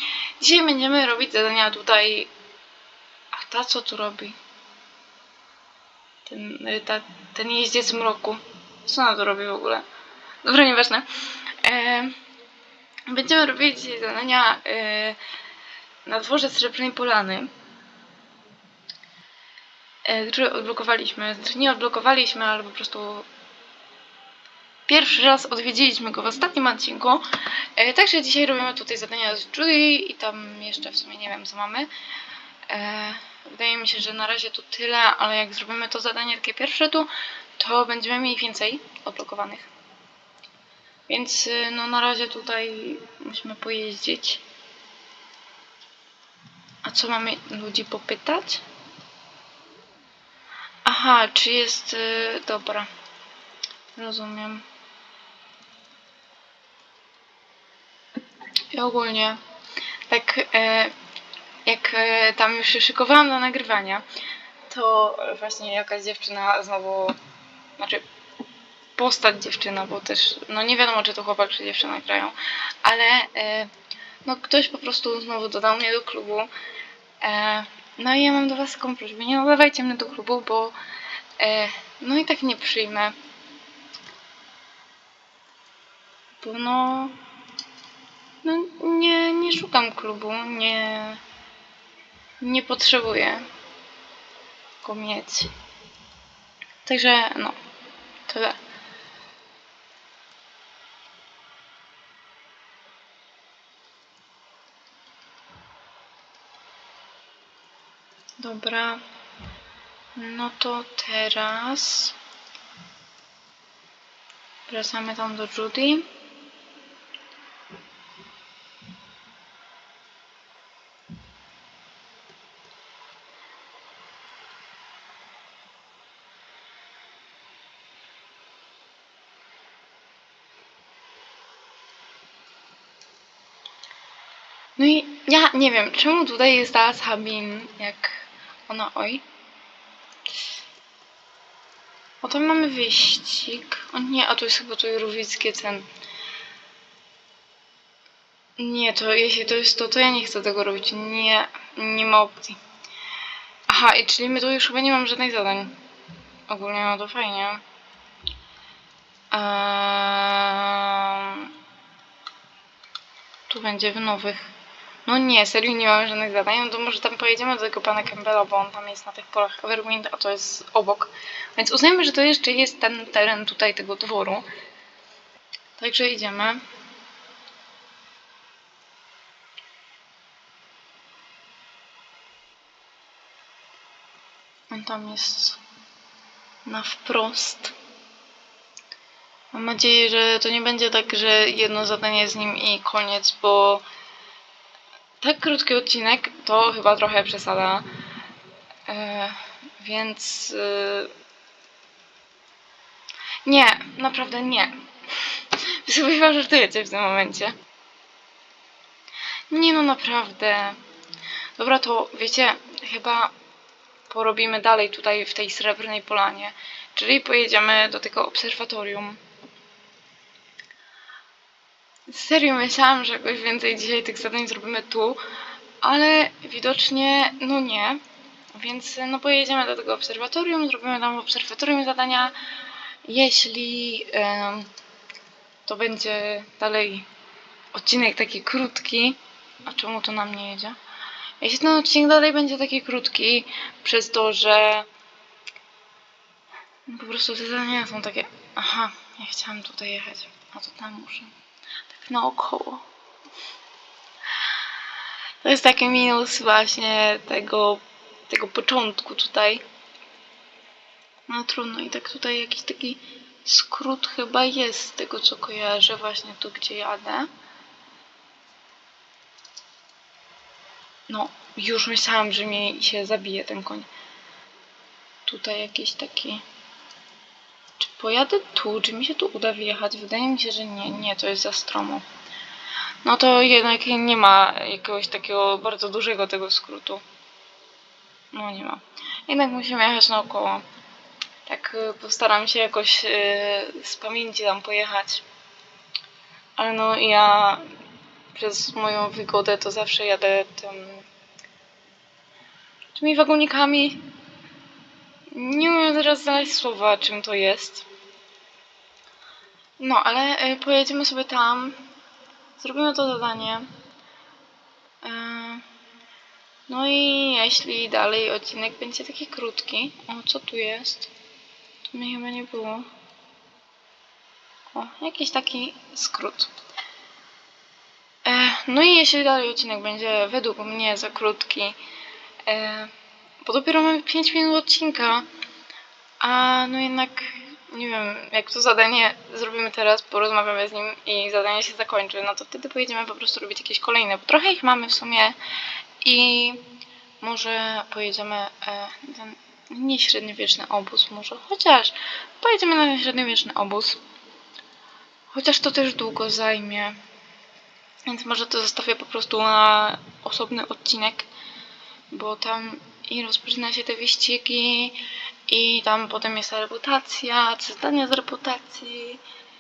Dzisiaj będziemy robić zadania tutaj... A ta co tu robi? Ten, y, ta, ten jeździec mroku. Co ona tu robi w ogóle? Dobra, nieważne. E, będziemy robić zadania e, na dworze Srebrnej Polany. E, które odblokowaliśmy. Znaczy nie odblokowaliśmy, ale po prostu Pierwszy raz odwiedziliśmy go w ostatnim odcinku. E, także dzisiaj robimy tutaj zadania z Judy i tam jeszcze w sumie nie wiem co mamy. E, wydaje mi się, że na razie to tyle, ale jak zrobimy to zadanie takie pierwsze tu, to będziemy mieli więcej odblokowanych. Więc y, no na razie tutaj musimy pojeździć. A co mamy ludzi popytać? Aha, czy jest... Y, dobra. Rozumiem. I ogólnie, tak e, jak e, tam już się szykowałam do nagrywania, to właśnie jakaś dziewczyna znowu, znaczy postać dziewczyna, bo też, no nie wiadomo czy to chłopak czy dziewczyna grają, ale e, no ktoś po prostu znowu dodał mnie do klubu. No i ja mam do was taką prośbę, nie dodawajcie mnie do klubu, bo no i tak nie przyjmę. Bo no, no nie, nie szukam klubu, nie, nie potrzebuję go mieć. Także no, tyle. Dobra, no to teraz wracamy tam do Judy. No i ja nie wiem, czemu tutaj jest ta Sabin, jak ona, oj. O, tam mamy wyścig. O nie, a tu jest chyba to Jurowickie ten. Nie, to jeśli to jest to, to ja nie chcę tego robić. Nie, nie ma opcji. Aha, i czyli my tu już chyba nie mam żadnych zadań. Ogólnie, no to fajnie. Eee... Tu będzie w nowych. No nie, serio nie mamy żadnych zadań, no to może tam pojedziemy do tego pana Campbella, bo on tam jest na tych polach Everwind, a to jest obok. Więc uznajmy, że to jeszcze jest ten teren tutaj tego dworu. Także idziemy. On tam jest na wprost. Mam nadzieję, że to nie będzie tak, że jedno zadanie z nim i koniec, bo tak krótki odcinek to chyba trochę przesada. E, więc. E, nie, naprawdę nie. Wy sobie chyba żartujecie w tym momencie. Nie no, naprawdę. Dobra, to wiecie, chyba porobimy dalej tutaj w tej srebrnej polanie. Czyli pojedziemy do tego obserwatorium. Serio myślałam, że jakoś więcej dzisiaj tych zadań zrobimy tu, ale widocznie no nie. Więc no pojedziemy do tego obserwatorium, zrobimy tam w obserwatorium zadania. Jeśli to będzie dalej odcinek taki krótki, a czemu to nam nie jedzie? Jeśli ten odcinek dalej będzie taki krótki, przez to, że po prostu te zadania są takie, aha, ja chciałam tutaj jechać, a to tam muszę naokoło. To jest taki minus właśnie tego, tego początku tutaj. No trudno i tak tutaj jakiś taki skrót chyba jest z tego co kojarzę właśnie tu gdzie jadę. No, już myślałam, że mi się zabije ten koń. Tutaj jakiś taki... Pojadę tu? Czy mi się tu uda wjechać? Wydaje mi się, że nie. Nie, to jest za stromo. No to jednak nie ma jakiegoś takiego bardzo dużego tego skrótu. No nie ma. Jednak musimy jechać naokoło. Tak y, postaram się jakoś yy, z pamięci tam pojechać. Ale no ja przez moją wygodę to zawsze jadę tym tymi wagonikami. Nie umiem teraz znaleźć słowa, czym to jest. No, ale e, pojedziemy sobie tam. Zrobimy to zadanie. E, No i jeśli dalej odcinek będzie taki krótki. O, co tu jest? Tu mnie chyba nie było. O, jakiś taki skrót. E, no i jeśli dalej odcinek będzie według mnie za krótki, bo dopiero mamy 5 minut odcinka, a no jednak nie wiem, jak to zadanie zrobimy teraz, porozmawiamy z nim i zadanie się zakończy, no to wtedy pojedziemy po prostu robić jakieś kolejne, bo trochę ich mamy w sumie i może pojedziemy e, ten nie średniowieczny obóz może, chociaż pojedziemy na średniowieczny obóz. Chociaż to też długo zajmie. Więc może to zostawię po prostu na osobny odcinek, bo tam i rozpoczyna się te wyścigi i tam potem jest reputacja, czy zdania z reputacji.